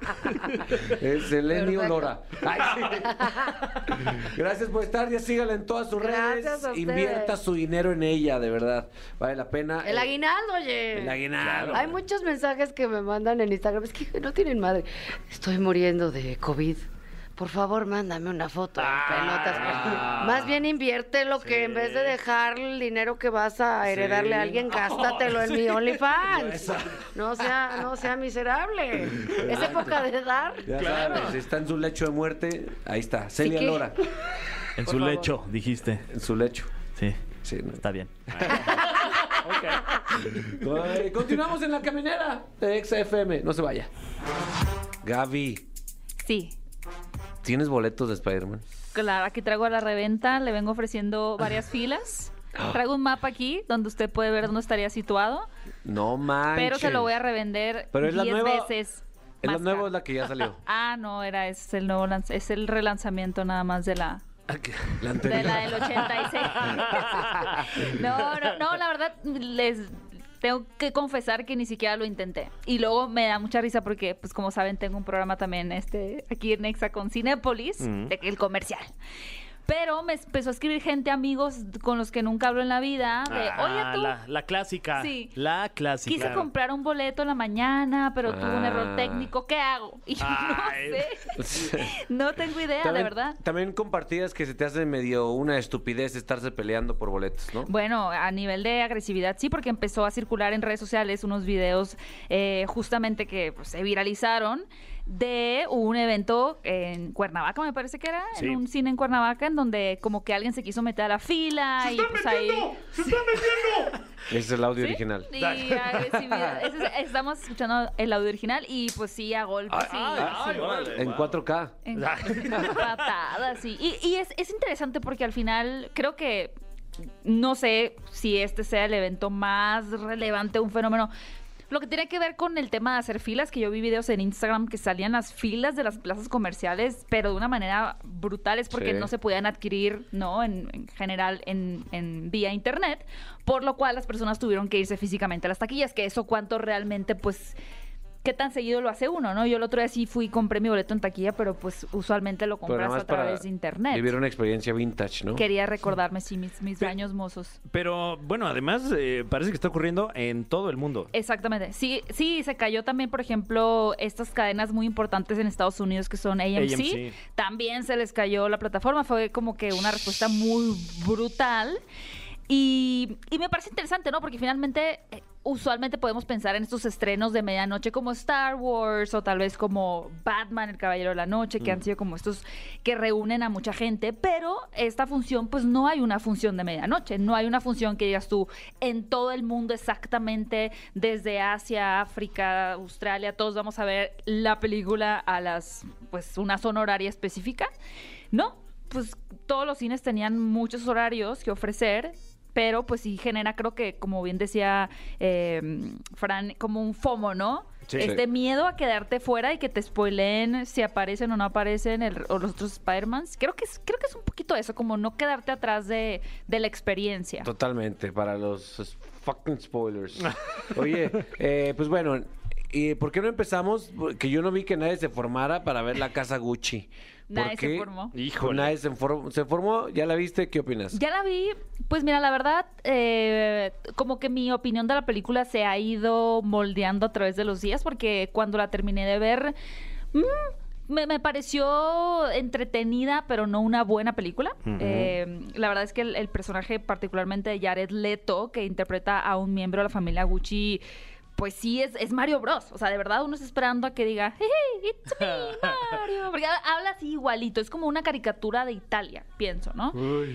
Es Elenio Perfecto. Lora. Ay, sí. Gracias por estar. Ya sígala en todas sus redes. Gracias a ustedes. Invierta su dinero en ella, de verdad. Vale la pena. El Eh, aguinaldo, oye. El aguinaldo. Hay muchos mensajes que me mandan en Instagram. Es que no tienen madre. Estoy muriendo de COVID. Por favor, mándame una foto en pelotas. Más bien invierte lo que en vez de dejar el dinero que vas a heredarle a alguien, gástatelo en mi OnlyFans. No sea, no sea miserable. Es época de dar. Ya sabes, si está en su lecho de muerte, ahí está. Celia que- Lora, En Por su favor. lecho, dijiste. en su lecho. Sí, Sí, no. está bien. Ay, Continuamos en la caminera de XFM. No se vaya. Gaby, Sí. ¿tienes boletos de Spider-Man? Claro, aquí traigo a la reventa, le vengo ofreciendo varias filas. Ah. Traigo un mapa aquí donde usted puede ver dónde estaría situado, No manches. pero se lo voy a revender Pero 10 es la nueva- veces. Es la más nueva, caro. es la que ya salió. Ah, no, era es el nuevo lanz- es el relanzamiento nada más de la La de anterior. la del 86. no, no, no, la verdad les tengo que confesar que ni siquiera lo intenté. Y luego me da mucha risa porque pues como saben tengo un programa también este aquí en Nexa con Cinépolis, de- el comercial. Pero me empezó a escribir gente, amigos con los que nunca hablo en la vida, de, Ah, "Oye, tú La, la clásica. Sí. La clásica. Quise comprar un boleto en la mañana, pero tuve un Ah. error técnico. ¿Qué hago? Y yo Ay. no sé. No tengo idea, de verdad. También compartidas que se te hace medio una estupidez estarse peleando por boletos, ¿no? Bueno, a nivel de agresividad sí, porque empezó a circular en redes sociales unos videos eh, justamente que pues, se viralizaron de un evento en Cuernavaca, me parece que era, Sí. en un cine en Cuernavaca, en donde como que alguien se quiso meter a la fila y pues ahí... Ese es el audio original. Y agresividad. Ese es- estamos escuchando el audio original y pues sí, a golpes. sí, sí. Ah, En 4K. En- patadas, sí. Y, y es, es interesante porque al final creo que no sé si este sea el evento más relevante, un fenómeno. Lo que tiene que ver con el tema de hacer filas, que yo vi videos en Instagram que salían las filas de las plazas comerciales, pero de una manera brutal, es porque Sí. no se podían adquirir, ¿no? En, en general, en, en vía internet, por lo cual las personas tuvieron que irse físicamente a las taquillas, que eso cuánto realmente, pues, qué tan seguido lo hace uno, ¿no? Yo el otro día sí fui y compré mi boleto en taquilla, pero pues usualmente lo Pero nada compras más a través para de internet. Vivir una experiencia vintage, ¿no? Quería recordarme, sí, mis, mis años mozos. Pero bueno, además eh, parece que está ocurriendo en todo el mundo. Exactamente. Sí, sí, se cayó también, por ejemplo, estas cadenas muy importantes en Estados Unidos que son AMC. AMC. También se les cayó la plataforma. Fue como que una respuesta muy brutal. Y, y me parece interesante, ¿no? Porque finalmente eh, usualmente podemos pensar en estos estrenos de medianoche como Star Wars o tal vez como Batman, el Caballero de la Noche, que han sido como estos que reúnen a mucha gente, pero esta función pues no hay una función de medianoche, no hay una función que digas tú en todo el mundo exactamente, desde Asia, África, Australia, todos vamos a ver la película a las pues una zona horaria específica. No, pues todos los cines tenían muchos horarios que ofrecer, pero pues sí genera, creo que, como bien decía eh, Fran, como un FOMO, ¿no? Sí. este Sí. miedo a quedarte fuera y que te spoileen si aparecen o no aparecen el- o los otros Spider-Mans. Creo que, es, creo que es un poquito eso, como no quedarte atrás de, de la experiencia. Totalmente, para los s- fucking spoilers. Oye, eh, pues bueno, ¿y ¿por qué no empezamos? Que yo no vi que nadie se formara para ver la casa Gucci. ¿Por Nadie se qué? formó. Híjole. Nadie se formó, se formó, ¿ya la viste? ¿Qué opinas? Ya la vi, pues mira, la verdad, eh, como que mi opinión de la película se ha ido moldeando a través de los días, porque cuando la terminé de ver, mm, me, me pareció entretenida, pero no una buena película. Eh, la verdad es que el, el personaje particularmente de Jared Leto, que interpreta a un miembro de la familia Gucci, pues sí, es, es Mario Bros. O sea, de verdad uno está esperando a que diga, hey, it's me, Mario. Porque ha- habla así igualito, es como una caricatura de Italia, pienso, ¿no?